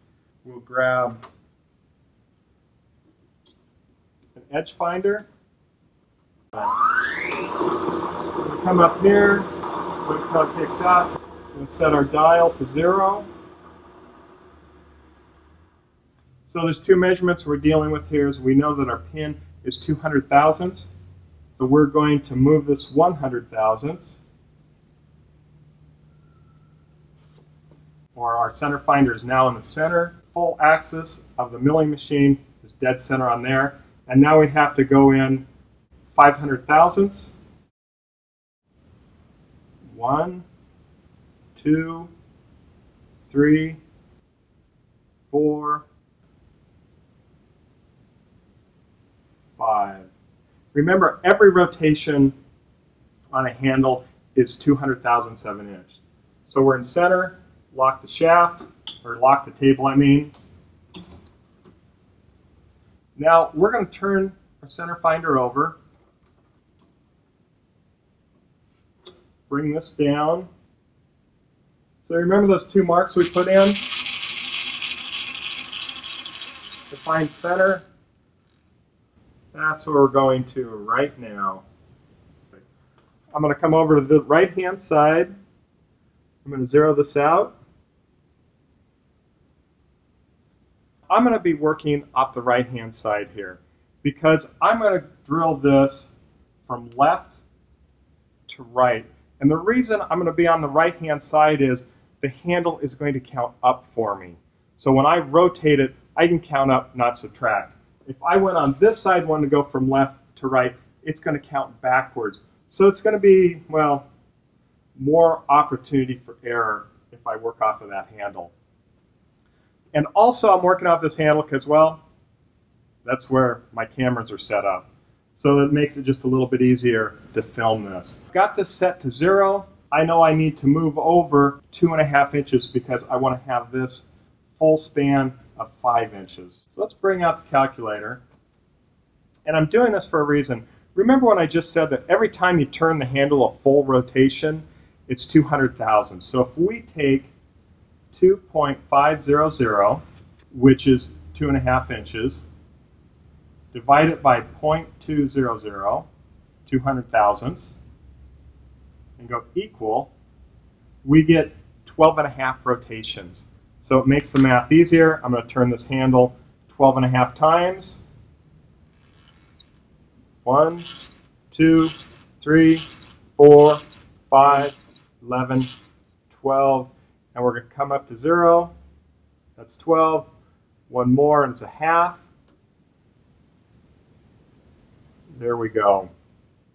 We'll grab an edge finder. come up here, until it kicks up, and set our dial to zero. So there's two measurements we're dealing with here. Is we know that our pin is 200 thousandths. So we're going to move this 100 thousandths. Or our center finder is now in the center. Full axis of the milling machine is dead center on there. And now we have to go in 500 thousandths. One, two, three, four, five. Remember, every rotation on a handle is 200 thousandths inch. So we're in center, lock the shaft, or lock the table, I mean. Now, we're going to turn our center finder over bring this down. So remember those two marks we put in? Define center. That's where we're going to right now. I'm going to come over to the right hand side. I'm going to zero this out. I'm going to be working off the right hand side here because I'm going to drill this from left to right and the reason I'm going to be on the right-hand side is the handle is going to count up for me. So when I rotate it, I can count up, not subtract. If I went on this side, one to go from left to right, it's going to count backwards. So it's going to be, well, more opportunity for error if I work off of that handle. And also I'm working off this handle because, well, that's where my cameras are set up. So it makes it just a little bit easier to film this. Got this set to zero. I know I need to move over two and a half inches because I want to have this full span of five inches. So let's bring out the calculator. And I'm doing this for a reason. Remember when I just said that every time you turn the handle a full rotation, it's 200,000. So if we take 2.500, which is two and a half inches, divide it by 0.200, 200 thousandths, and go equal, we get 12 and a half rotations. So it makes the math easier. I'm going to turn this handle 12 and a half times. One, two, three, four, five, 11, 12, and we're going to come up to zero. That's 12. One more, and it's a half. There we go.